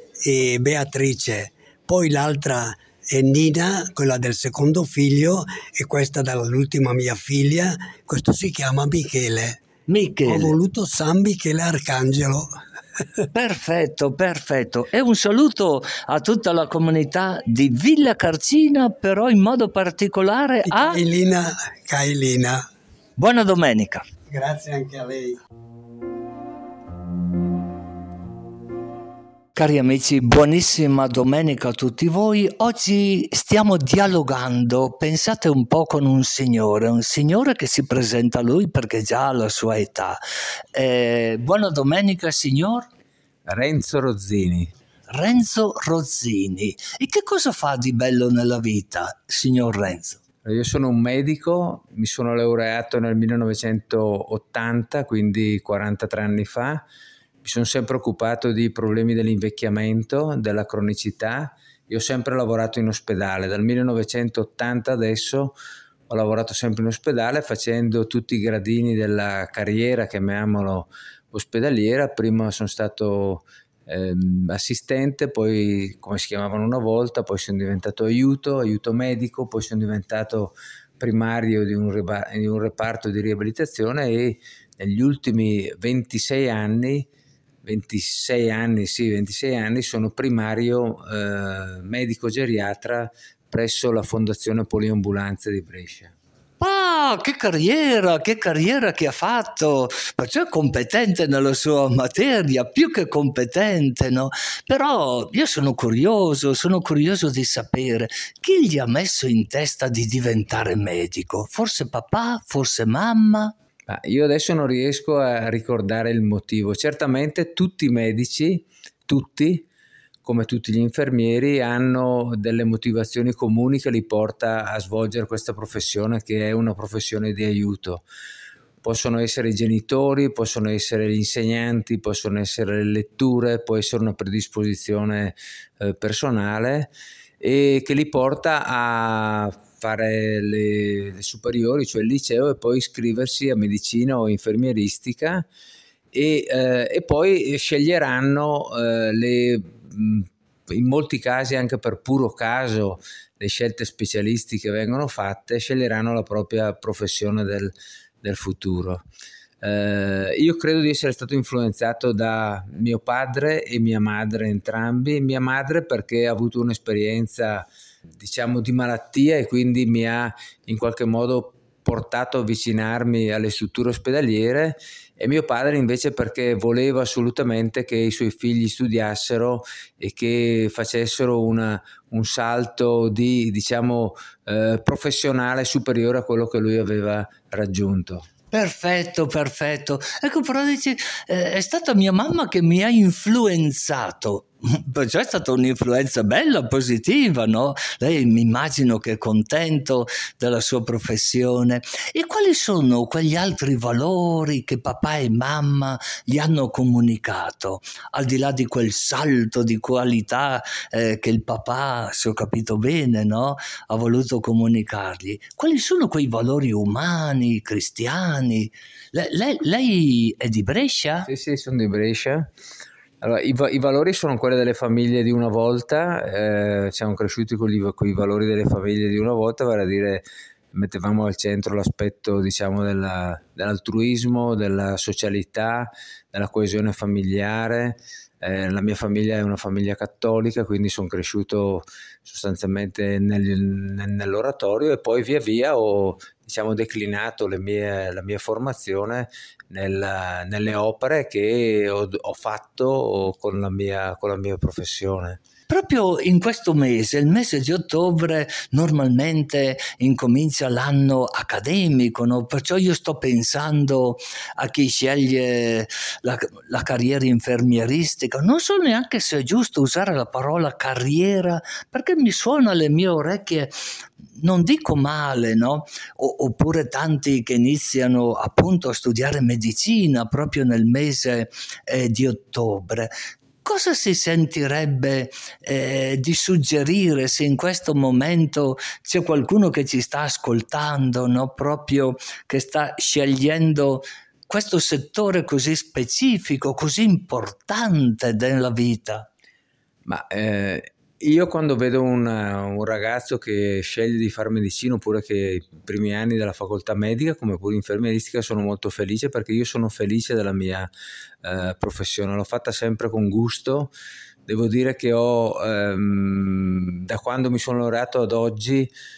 e Beatrice, poi l'altra è Nina, quella del secondo figlio, e questa dall'ultima mia figlia, questo si chiama Michele. Michele. Ho voluto San Michele Arcangelo. Perfetto, perfetto. E un saluto a tutta la comunità di Villa Carcina, però in modo particolare a... Cailina, Cailina. Buona domenica. Grazie anche a lei. Cari amici, buonissima domenica a tutti voi. Oggi stiamo dialogando, pensate un po' con un signore, un signore che si presenta a lui perché già ha la sua età. Eh, buona domenica signor? Renzo Rozzini. Renzo Rozzini. E che cosa fa di bello nella vita, signor Renzo? Io sono un medico, mi sono laureato nel 1980, quindi 43 anni fa mi sono sempre occupato di problemi dell'invecchiamento, della cronicità. Io ho sempre lavorato in ospedale, dal 1980 adesso ho lavorato sempre in ospedale facendo tutti i gradini della carriera, chiamiamolo ospedaliera. Prima sono stato ehm, assistente, poi come si chiamavano una volta, poi sono diventato aiuto, aiuto medico, poi sono diventato primario di un, di un reparto di riabilitazione e negli ultimi 26 anni 26 anni, sì, 26 anni, sono primario eh, medico geriatra presso la Fondazione Poliambulanze di Brescia. Ah, che carriera, che carriera che ha fatto, perciò è competente nella sua materia, più che competente, no? Però io sono curioso, sono curioso di sapere chi gli ha messo in testa di diventare medico? Forse papà, forse mamma? Ah, io adesso non riesco a ricordare il motivo. Certamente tutti i medici, tutti, come tutti gli infermieri, hanno delle motivazioni comuni che li porta a svolgere questa professione che è una professione di aiuto. Possono essere i genitori, possono essere gli insegnanti, possono essere le letture, può essere una predisposizione eh, personale e che li porta a fare le, le, superiori, cioè il liceo, e poi iscriversi a medicina o infermieristica e, eh, e poi sceglieranno eh, le, in molti casi anche per puro caso le scelte specialistiche vengono fatte, sceglieranno la propria professione del, del futuro. Eh, io credo di essere stato influenzato da mio padre e mia madre entrambi. Mia madre perché ha avuto un'esperienza diciamo di malattia e quindi mi ha in qualche modo portato a avvicinarmi alle strutture ospedaliere e mio padre invece perché voleva assolutamente che i suoi figli studiassero e che facessero una, un salto di, diciamo, eh, professionale superiore a quello che lui aveva raggiunto. Perfetto, perfetto. Ecco, però dici, eh, è stata mia mamma che mi ha influenzato Perciò è stata un'influenza bella, positiva, no? Lei mi immagino che è contento della sua professione. E quali sono quegli altri valori che papà e mamma gli hanno comunicato, al di là di quel salto di qualità eh, che il papà, se ho capito bene, no? ha voluto comunicargli? Quali sono quei valori umani, cristiani? Le, lei, lei è di Brescia? Sì, sì, sono di Brescia. Allora, i, i, valori sono quelli delle famiglie di una volta, eh, siamo cresciuti con, gli, con, i valori delle famiglie di una volta, vale a dire mettevamo al centro l'aspetto diciamo, della, dell'altruismo, della socialità, della coesione familiare. Eh, la mia famiglia è una famiglia cattolica, quindi sono cresciuto sostanzialmente nel, nell'oratorio e poi via via ho diciamo, declinato mie, la mia formazione nel, nelle opere che ho, ho fatto con la, mia, con la mia professione. Proprio in questo mese, il mese di ottobre, normalmente incomincia l'anno accademico, no? perciò io sto pensando a chi sceglie la, la, carriera infermieristica. Non so neanche se è giusto usare la parola carriera, perché mi suona alle mie orecchie non dico male, no? O, oppure tanti che iniziano appunto a studiare medicina proprio nel mese eh, di ottobre cosa si sentirebbe eh, di suggerire se in questo momento c'è qualcuno che ci sta ascoltando, no? proprio che sta scegliendo questo settore così specifico, così importante della vita? Ma eh, io quando vedo un, un, ragazzo che sceglie di fare medicina oppure che i primi anni della facoltà medica come pure infermieristica sono molto felice perché io sono felice della mia eh, professione, l'ho fatta sempre con gusto. Devo dire che ho, ehm, da quando mi sono laureato ad oggi,